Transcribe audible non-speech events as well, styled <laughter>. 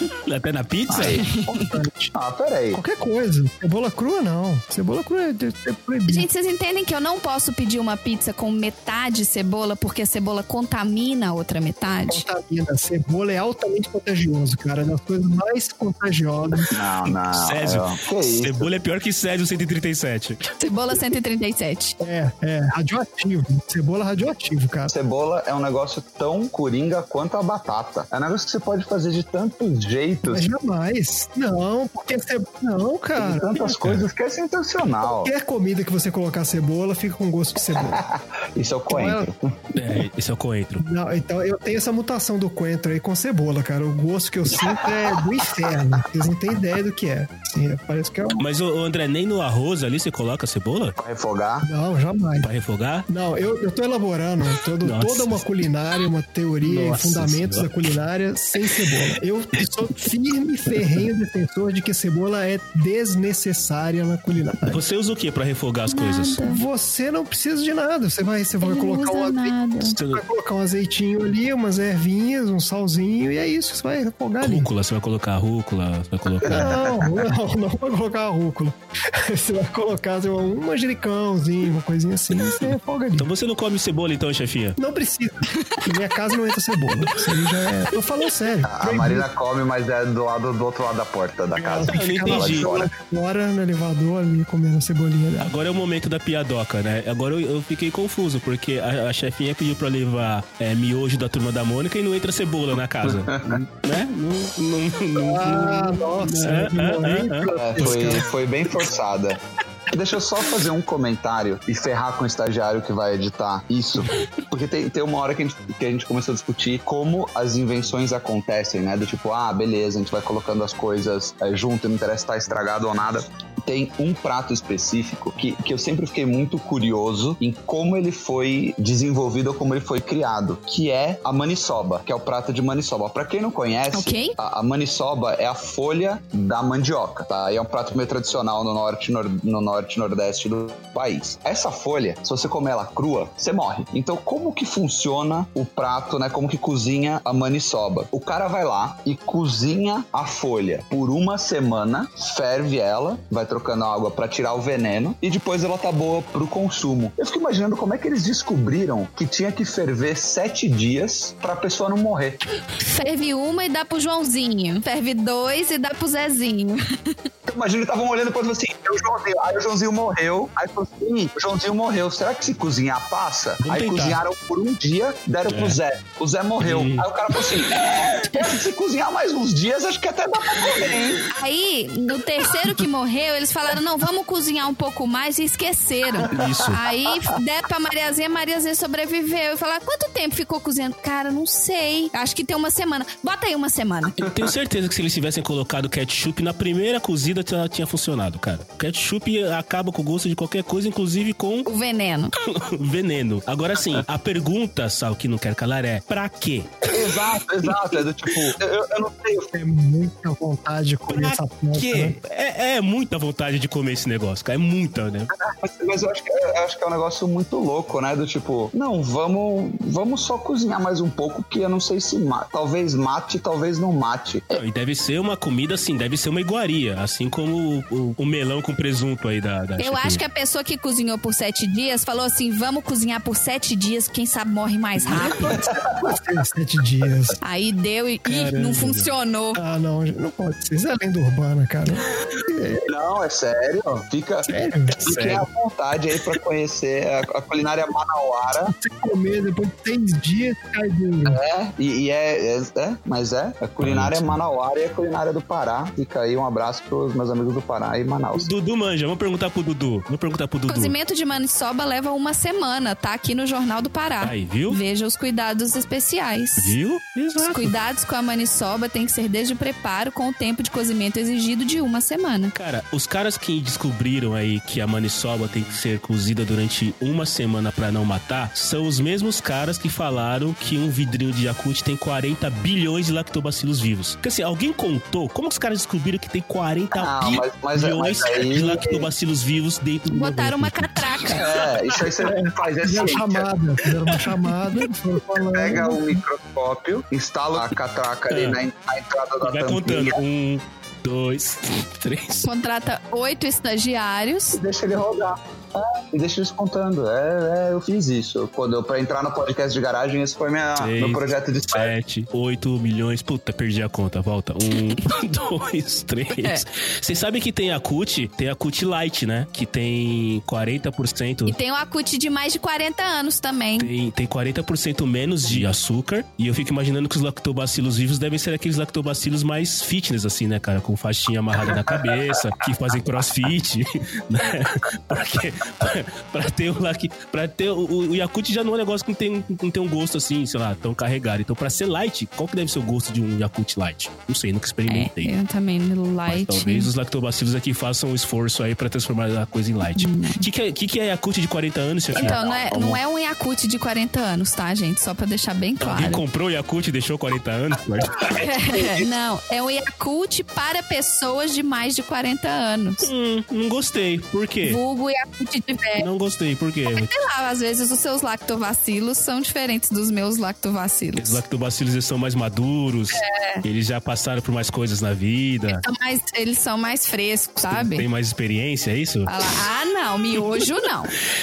Até É na pizza? Aí, ah, peraí. Qualquer coisa. Cebola crua, não. Cebola crua é, é proibido. Gente, vocês entendem que eu não posso pedir uma pizza com metade cebola porque a cebola contamina a outra metade? Contamina. Cebola é altamente contagioso, cara. É uma das coisas mais contagiosas. Não, não. Césio. eu- Que isso? Cebola é pior que Césio 137. Cebola 137. É, é. Radioativo. Cebola radioativo, cara. Cebola é um negócio tão coringa quanto a batata. É um negócio que você pode fazer de tantos jeitos. Mas jamais. Não, porque cebola. Não, Tem cara. tantas coisas que é sensacional. Qualquer comida que você colocar cebola, fica com gosto de cebola. Isso é o coentro. É, esse é o coentro. Não, então eu tenho essa mutação do coentro aí com cebola, cara. O gosto que eu sinto é do inferno. Vocês não têm ideia do que é. Assim, é- parece que é um. Mas, ô, ô, André, nem no arroz ali você coloca a cebola Pra refogar. Não, jamais. pra refogar? Não, eu, eu tô elaborando todo- Nossa. toda uma culinária, uma teoria Nossa e fundamentos Senhora. da culinária sem cebola. Eu sou firme e ferrenho defensor de que cebola é desnecessária na culinária. Você usa o que pra refogar as coisas? Você não precisa de nada. Você vai, você vai Ele não colocar um usa azeite, nada. Você- vai colocar um azeitinho ali, umas ervinhas, um salzinho, e é isso. Você vai refogar ali. Rúcula, você vai colocar rúcula, você vai colocar. Não, <laughs> não, não vai colocar a rúcula. Você vai colocar sei lá, um manjericãozinho, uma coisinha assim, e você refoga ali. Então você não come cebola, então, chefinha? Não precisa. Em minha casa não entra cebola. Isso aí já é... Eu falo sério. A Marina come, mas é do lado do outro lado da porta da casa. Não, eu não Fica lá de entendi. fora. Fora no elevador ali comendo a cebolinha dela. Agora é o momento da piadoca, né? Agora eu, eu fiquei confuso, porque a, a chefinha pediu pra levar é, miojo da turma da Mônica e não entra cebola na <laughs> casa. <laughs> né? Não, não- não- Ah, nossa. É, que é, momento. é, é. É, foi, foi bem forçada. Deixa eu só fazer um comentário e ferrar com o estagiário que vai editar isso. Porque tem, tem uma hora que a, gente, que a gente começou a discutir como as invenções acontecem, né? Do tipo, ah, beleza, a gente vai colocando as coisas é, junto, não interessa estar estragado ou nada. Tem um prato específico que, que eu sempre fiquei muito curioso em como ele foi desenvolvido ou como ele foi criado, que é a maniçoba, que é o prato de maniçoba. Pra quem não conhece, Ok. a, a maniçoba é a folha da mandioca, tá? E é um prato meio tradicional no norte, e nor- no norte e nordeste do país. Essa folha, se você comer ela crua, você morre. Então, como que funciona o prato, né? Como que cozinha a maniçoba? O cara vai lá e cozinha a folha por uma semana, ferve ela, vai trocando a água pra tirar o veneno e depois ela tá boa pro consumo. Eu fico imaginando como é que eles descobriram que tinha que ferver sete dias pra pessoa não morrer. Ferve uma e dá pro Joãozinho. Ferve dois e dá pro Zezinho. Imagina, eles estavam olhando e falaram assim, e o Joãozinho? Aí o Joãozinho morreu. Aí falou assim, "Ih, o Joãozinho morreu. Será que se cozinhar passa? Vamos aí tentar. cozinharam por um dia, deram pro Zé. O Zé morreu. Hum. Aí o cara falou assim, "É, se cozinhar mais uns dias, acho que até dá pra comer, hein? Aí, no terceiro que morreu, eles falaram: não, vamos cozinhar um pouco mais e esqueceram. Isso. Aí deram pra Mariazinha, Mariazinha sobreviveu. E falaram: quanto tempo ficou cozinhando? Cara, não sei. Acho que tem uma semana. Bota aí uma semana. Eu tenho certeza que se eles tivessem colocado ketchup na primeira cozida, ela tinha funcionado, cara. Ketchup acaba com o gosto de qualquer coisa, inclusive com <laughs> O veneno. veneno. Agora sim, a pergunta, Sal, que não quer calar é: pra quê? Exato, exato. É do tipo, eu, eu- eu não sei. eu- É muita vontade de comer essa planta. né? Que é, é muita vontade de comer esse negócio, cara. É muita, né? Mas eu acho, que, eu acho que é um negócio muito louco, né? Do tipo, não, vamos, vamos só cozinhar mais um pouco, que eu não sei se ma- talvez mate, talvez não mate. Não, E deve ser uma comida, assim, deve ser uma iguaria. Assim como o, o- o melão com presunto aí da. da Eu chefia. acho que a pessoa que cozinhou por sete dias falou assim: vamos cozinhar por sete dias, quem sabe morre <laughs> mais rápido. Tá Tem Sete dias. Aí deu e ih, Caramba. não funcionou. Ah, não, não pode ser. Isso é lenda urbana, cara. Não, é sério. Fica, Sério? Fiquem à vontade aí pra conhecer a, a culinária manauara, Você comer depois de seis dias, cai duro. né? E, e é, é, é, mas é, a culinária manauara e a culinária do Pará. Fica aí um abraço pros meus amigos do Pará e é O Manaus. Dudu manja, vamos perguntar pro Dudu. Vamos perguntar pro Dudu. Cozimento de maniçoba leva uma semana, tá aqui no Jornal do Pará. Tá Aí, viu? Veja os cuidados especiais. Viu? Os Exato. cuidados com a maniçoba têm que ser desde o preparo com o tempo de cozimento exigido de uma semana. Cara, os caras que descobriram aí que a maniçoba tem que ser cozida durante uma semana pra não matar são os mesmos caras que falaram que um vidrinho de Yakut tem 40 bilhões de lactobacilos vivos. Porque assim, alguém contou como os caras descobriram que tem 40 Ah, mas- mas- bilhões mas aí- de lactobacilos vivos dentro do Botaram uma organismo. catraca. É, isso aí você faz é Fizeram uma ciência. chamada, fizeram uma chamada, foram falando. Pega um microscópio, instala a catraca ali É. na, en- na entrada da Vai tampinha. contando. Um, dois, três. Contrata oito estagiários. e Deixa ele rodar. É, e deixa eles contando. É, é, eu fiz isso. Quando eu, pra entrar no podcast de garagem, esse foi minha, Seis, meu projeto de espera. 7, 8 milhões. Puta, perdi a conta. Volta. Um, <laughs> dois, três. Vocês sabem que tem a CUT, tem a CUT Light, né? Que tem E 40%. tem o acute de mais de 40 anos também. Tem, tem 40% menos de açúcar. E eu fico imaginando que os lactobacilos vivos devem ser aqueles lactobacilos mais fitness, assim, <laughs> né, cara? Com faixinha amarrada na cabeça, que fazem crossfit, né? Porque pra ter o laqui, pra ter o, o, o Yakut já não é um negócio que não tem, não tem um gosto assim, sei lá, tão carregado. Então, pra ser light, qual que deve ser o gosto de um Yakut light? Não sei, nunca É, experimentei. eu também no Mas light. talvez os lactobacilos aqui façam um esforço aí pra transformar a coisa em light. O que, que, é, que, que é Yakut de 40 anos, Chefinha? Hum. Então, não é, não é um Yakut de 40 anos, tá, gente? Só pra deixar bem Alguém claro. comprou o Yakut e deixou 40 anos? Mas- <laughs> É, não, é um Yakult para pessoas de mais de 40 anos. hum, não gostei. Por quê? Vulgo Yakult de É. velho. Não gostei. Por quê? Sei lá, às vezes os seus lactovacilos são diferentes dos meus Os lactovacilos. lactobacilos eles são mais maduros, É. eles já passaram por mais coisas na vida, São mais- eles são mais frescos, têm sabe? mais experiência, é isso? Fala, ah, não, miojo não.